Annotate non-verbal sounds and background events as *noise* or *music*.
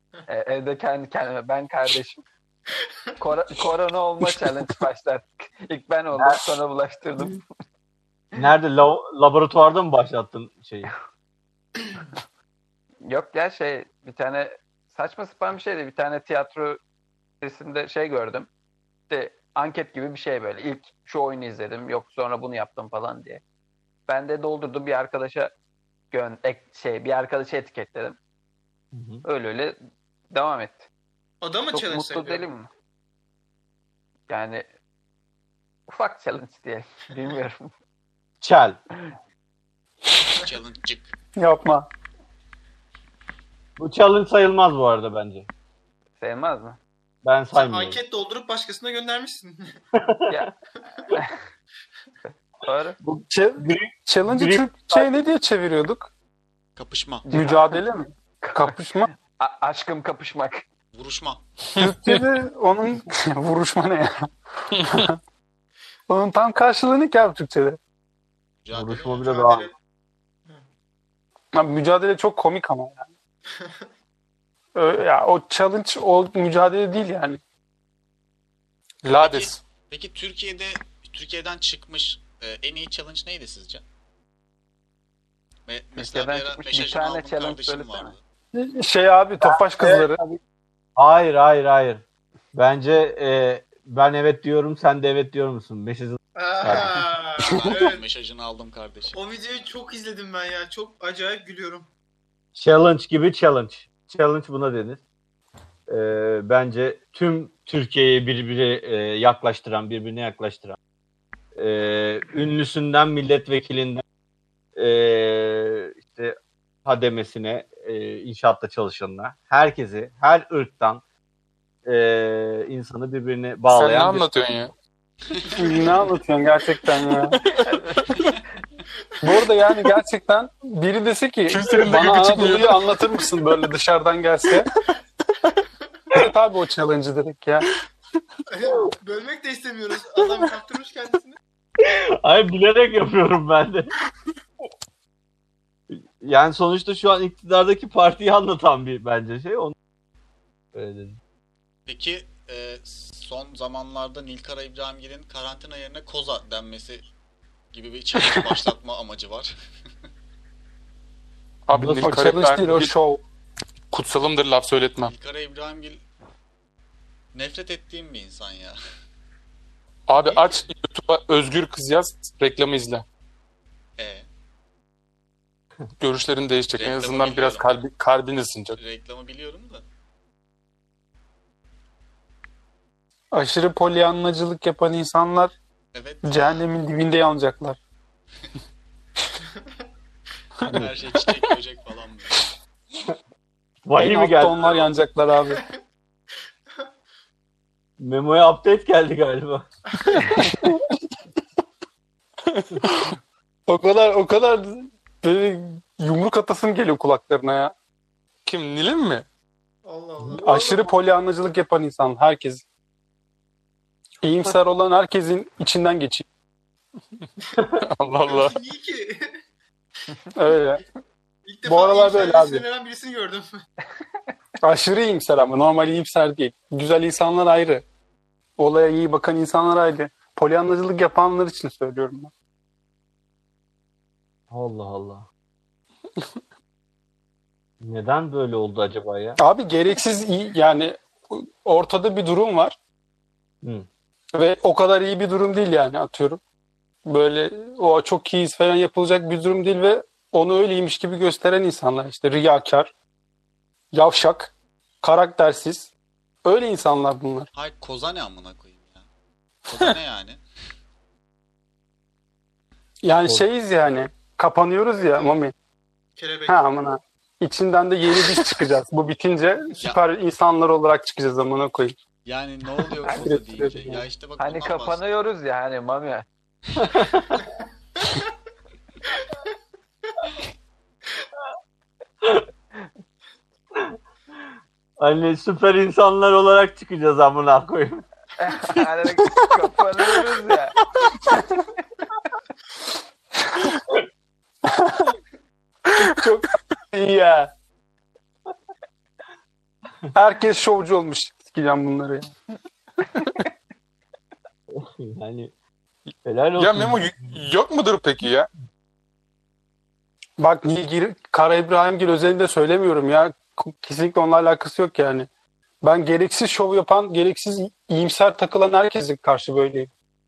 E, evde kendi kendime ben kardeşim. Kor- korona olma *laughs* challenge başlattık. İlk ben oldum sonra bulaştırdım. Nerede? La- laboratuvarda mı başlattın şeyi? *laughs* Yok ya şey bir tane saçma sapan bir şeydi. Bir tane tiyatro sesinde şey gördüm. İşte anket gibi bir şey böyle. İlk şu oyunu izledim. Yok sonra bunu yaptım falan diye. Ben de doldurdum bir arkadaşa gön ek, şey bir arkadaşa etiketledim. Hı hı. Öyle öyle devam etti. O da mı Çok challenge mutlu yapıyor? değilim mi? Yani ufak challenge diye. *laughs* Bilmiyorum. Çel. Challenge'cık. Yapma. Bu challenge sayılmaz bu arada bence. Sayılmaz mı? Ben Sen saymıyorum. anket doldurup başkasına göndermişsin. *laughs* ya. *laughs* Doğru. Bu Ch- Challenge'ı Grip- Türkçe'ye ne diye çeviriyorduk? Kapışma. Mücadele mi? Kapışma. A- aşkım kapışmak. Vuruşma. Türkçe'de onun *laughs* vuruşma ne ya? onun tam karşılığı ne ki abi Türkçe'de? Mücadele. Vuruşma bile daha. Abi mücadele çok komik ama yani. *laughs* Ö- ya o challenge o mücadele değil yani. Lades. Peki Türkiye'de Türkiye'den çıkmış e, en iyi challenge neydi sizce? Ve mesela Türkiye'den bir ara çıkmış bir tane challenge kardeşim söylesene. vardı. Şey abi Tofaş kızları. Hayır hayır hayır. Bence e, ben evet diyorum sen de evet diyor musun? Mesajı Aa, evet. *laughs* mesajını aldım kardeşim. O videoyu çok izledim ben ya. Çok acayip gülüyorum. challenge gibi challenge. Challenge buna denir. E, bence tüm Türkiye'yi birbiri e, yaklaştıran, birbirine yaklaştıran e, ünlüsünden milletvekilinden e, işte hademesine, e, inşaatta çalışanına, herkesi, her ırktan e, insanı birbirine Sen ne bağlayan bir anlatıyorsun ya? Ne anlatıyorsun gerçekten ya? Bu arada yani gerçekten biri dese ki Kimsenin bana. Anadolu'yu anlatır mısın böyle dışarıdan gelse? evet abi o challenge'ı dedik ya. Bölmek de istemiyoruz. Adam kaptırmış kendisini. Ay bilerek yapıyorum ben de. yani sonuçta şu an iktidardaki partiyi anlatan bir bence şey. Onu öyle dedim. Peki e, son zamanlarda Nilkara İbrahimgil'in karantina yerine koza denmesi gibi bir challenge *laughs* başlatma amacı var. Abi Nilkara challenge değil o İbrahimgil show. kutsalımdır laf söyletmem. Nilkara İbrahimgil nefret ettiğim bir insan ya. Abi aç YouTube'a Özgür Kız yaz reklamı izle. E, Görüşlerin değişecek. En Reklamı azından biraz biliyorum. kalbi, kalbin ısınacak. reklamı biliyorum da. Aşırı polyanlacılık yapan insanlar Evet. cehennemin dibinde yanacaklar. Her şey çiçek böcek falan böyle. Vahiy mi geldi? onlar yanacaklar abi. Memo'ya update geldi galiba. O kadar o kadar böyle yumruk atasım geliyor kulaklarına ya. Kim Nil'in mi? Allah Allah. Aşırı polyanlacılık yapan insan herkes. İyimser olan herkesin içinden geçiyor. *laughs* Allah Allah. Niye ki? *laughs* Öyle. İlk defa Bu aralar böyle abi. sinirlenen birisini gördüm. *laughs* Aşırı iyimser ama normal iyimser değil. Güzel insanlar ayrı. Olaya iyi bakan insanlar ayrı. Polyanlacılık yapanlar için söylüyorum ben. Allah Allah. Neden böyle oldu acaba ya? Abi gereksiz iyi yani ortada bir durum var. Hı. Ve o kadar iyi bir durum değil yani atıyorum. Böyle o çok iyiyiz falan yapılacak bir durum değil ve onu öyleymiş gibi gösteren insanlar işte riyakar, yavşak, karaktersiz. Öyle insanlar bunlar. Hayır koza ne amına koyayım ya. O da ne yani? *laughs* Yani şeyiz yani. Kapanıyoruz ya Mami. Kelebek. Ha amına. İçinden de yeni diş çıkacağız. Bu bitince süper insanlar olarak çıkacağız amına koyayım. Yani ne *laughs* oluyor koza deyince? Ya işte bak Hani bundan kapanıyoruz ya hani Mami. *laughs* Hani süper insanlar olarak çıkacağız amına koyayım. hani kapanıyoruz ya. Çok iyi ya. Herkes şovcu olmuş. Sikeceğim bunları ya. *laughs* yani helal olsun. Ya Memo yok mudur peki ya? Bak Nilgir, Kara İbrahimgil özelinde söylemiyorum ya. Kesinlikle onunla alakası yok yani. Ben gereksiz şov yapan, gereksiz iyimser takılan herkese karşı böyleyim.